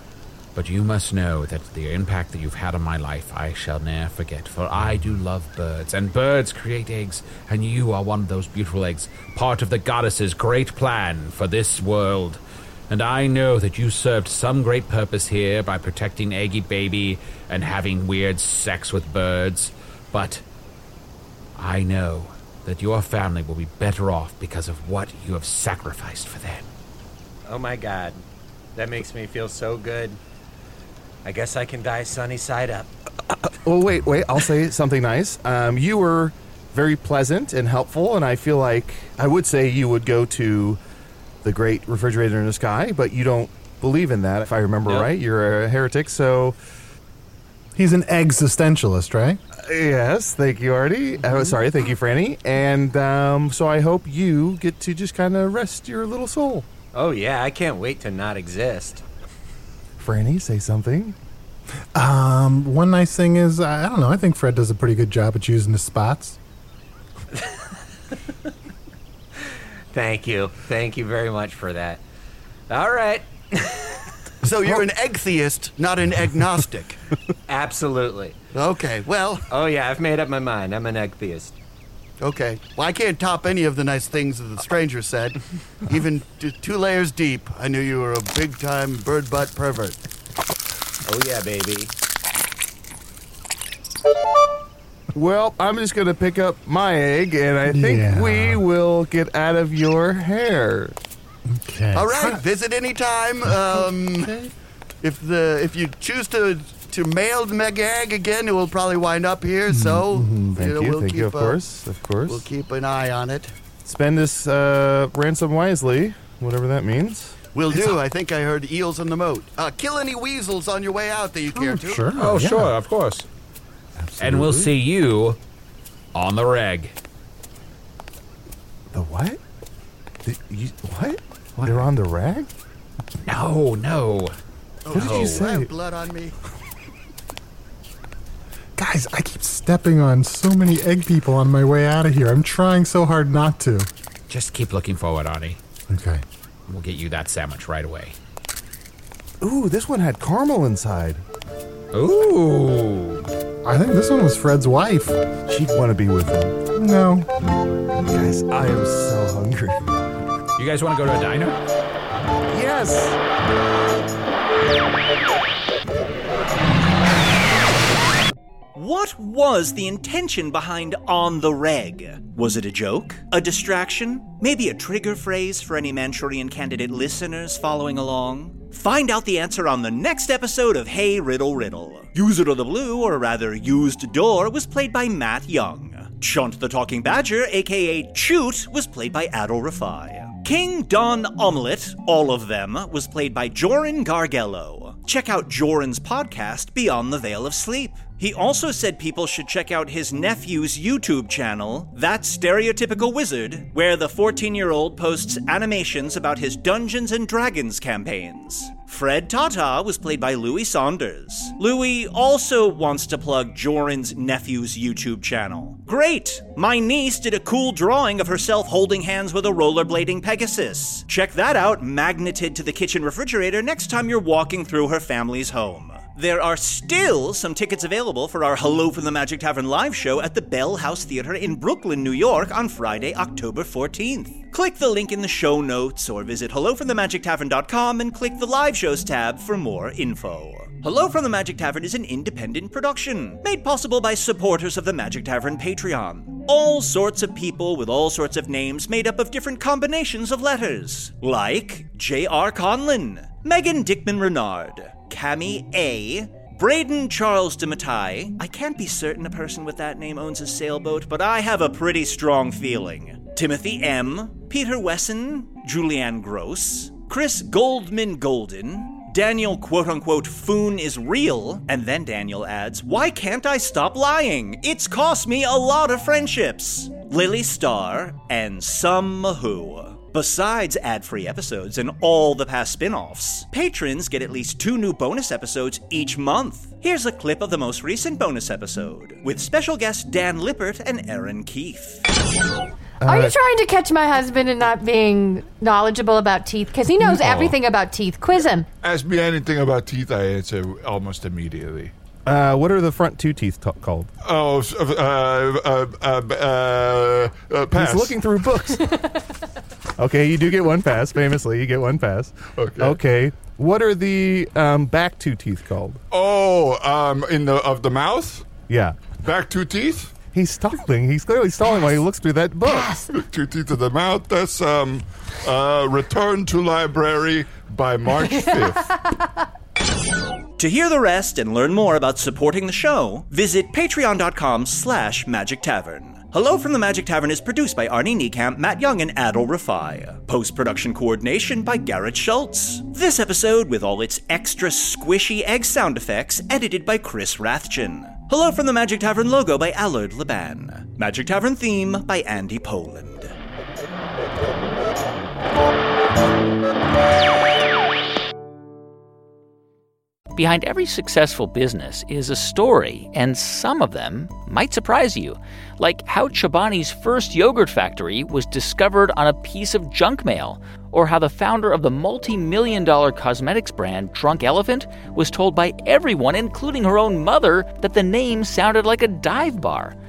But you must know that the impact that you've had on my life I shall ne'er forget, for I do love birds, and birds create eggs, and you are one of those beautiful eggs, part of the goddess's great plan for this world. And I know that you served some great purpose here by protecting Eggy Baby and having weird sex with birds, but I know that your family will be better off because of what you have sacrificed for them. Oh my god, that makes me feel so good. I guess I can die sunny side up. Well, wait, wait. I'll say something nice. Um, you were very pleasant and helpful, and I feel like I would say you would go to the great refrigerator in the sky, but you don't believe in that, if I remember Nope. right. You're a heretic, so. He's an existentialist, right? Yes, thank you, Artie. Oh, sorry, thank you, Franny. And um, so I hope you get to just kind of rest your little soul. Oh yeah, I can't wait to not exist. Franny, say something. Um, one nice thing is, I I don't know, I think Fred does a pretty good job at choosing his spots. Thank you. Thank you very much for that. All right. So you're an eggtheist, not an agnostic. Absolutely. Okay, well. Oh, yeah, I've made up my mind. I'm an eggtheist. Okay. Well, I can't top any of the nice things that the stranger said. Even t- two layers deep, I knew you were a big time bird butt pervert. Oh, yeah, baby. Well, I'm just going to pick up my egg, and I think Yeah. we will get out of your hair. Okay. All right, visit anytime. Um, If the if you choose to to mail the mega egg again, it will probably wind up here. So Mm-hmm. Thank you, thank you, of uh, course, of course. We'll keep an eye on it. Spend this uh, ransom wisely, whatever that means. Will do. I think I heard eels in the moat. Uh, kill any weasels on your way out that you care to. Oh, sure, of course. And we'll see Absolutely. you on the reg. The what? The, you, what? They're on the rag? No, no. Oh, what did you I say? have blood on me. Guys, I keep stepping on so many egg people on my way out of here. I'm trying so hard not to. Just keep looking forward, Arnie. Okay. We'll get you that sandwich right away. Ooh, this one had caramel inside. Ooh. I think this one was Fred's wife. She'd want to be with him. No. Guys, I am so hungry. You guys want to go to a diner? What was the intention behind On the Reg? Was it a joke? A distraction? Maybe a trigger phrase for any Manchurian candidate listeners following along? Find out the answer on the next episode of Hey Riddle Riddle. User of the Blue, or rather Used Door, was played by Matt Young. Chunt the Talking Badger, aka Chute, was played by Adol Rafai. King Don Omelette, all of them, was played by Joran Gargello. Check out Joran's podcast, Beyond the Veil of Sleep. He also said people should check out his nephew's YouTube channel, That Stereotypical Wizard, where the 14 year old posts animations about his Dungeons and Dragons campaigns. Fred Tata was played by Louis Saunders. Louis also wants to plug Joran's nephew's YouTube channel. Great! My niece did a cool drawing of herself holding hands with a rollerblading Pegasus. Check that out, magneted to the kitchen refrigerator, next time you're walking through her family's home. There are still some tickets available for our Hello from the Magic Tavern live show at the Bell House Theater in Brooklyn, New York on Friday, October 14th. Click the link in the show notes or visit hellofromthemagictavern.com and click the live shows tab for more info. Hello from the Magic Tavern is an independent production made possible by supporters of the Magic Tavern Patreon. All sorts of people with all sorts of names made up of different combinations of letters, like J.R. Conlin, Megan Dickman Renard, Cammy A. Braden Charles DeMattai. I can't be certain a person with that name owns a sailboat, but I have a pretty strong feeling. Timothy M., Peter Wesson, Julianne Gross, Chris Goldman Golden, Daniel quote unquote Foon is real, and then Daniel adds, Why can't I stop lying? It's cost me a lot of friendships. Lily Starr and some who. Besides ad free episodes and all the past spin offs, patrons get at least two new bonus episodes each month. Here's a clip of the most recent bonus episode with special guests Dan Lippert and Aaron Keefe. Are Uh, Uh, you trying to catch my husband and not being knowledgeable about teeth? Because he knows No. everything about teeth. Quiz him. Ask me anything about teeth, I answer almost immediately. Uh, what are the front two teeth t- called? Oh, s- uh, uh, uh, uh, uh, pass. He's looking through books. Okay, you do get one pass. Famously, you get one pass. Okay. Okay. What are the um, back two teeth called? Oh, um, in the of the mouth, Yeah. back two teeth. He's stalling. He's clearly stalling while he looks through that book. Two teeth of the mouth. That's um, uh, return to library by March fifth. To hear the rest and learn more about supporting the show, visit patreon.com slash magic tavern. Hello from the Magic Tavern is produced by Arnie Niekamp, Matt Young, and Adol Rafai. Post production coordination by Garrett Schultz. This episode, with all its extra squishy egg sound effects, edited by Chris Rathjen. Hello from the Magic Tavern logo by Allard Leban. Magic Tavern theme by Andy Poland. Behind every successful business is a story, and some of them might surprise you. Like how Chobani's first yogurt factory was discovered on a piece of junk mail, or how the founder of the multi million dollar cosmetics brand Drunk Elephant was told by everyone, including her own mother, that the name sounded like a dive bar.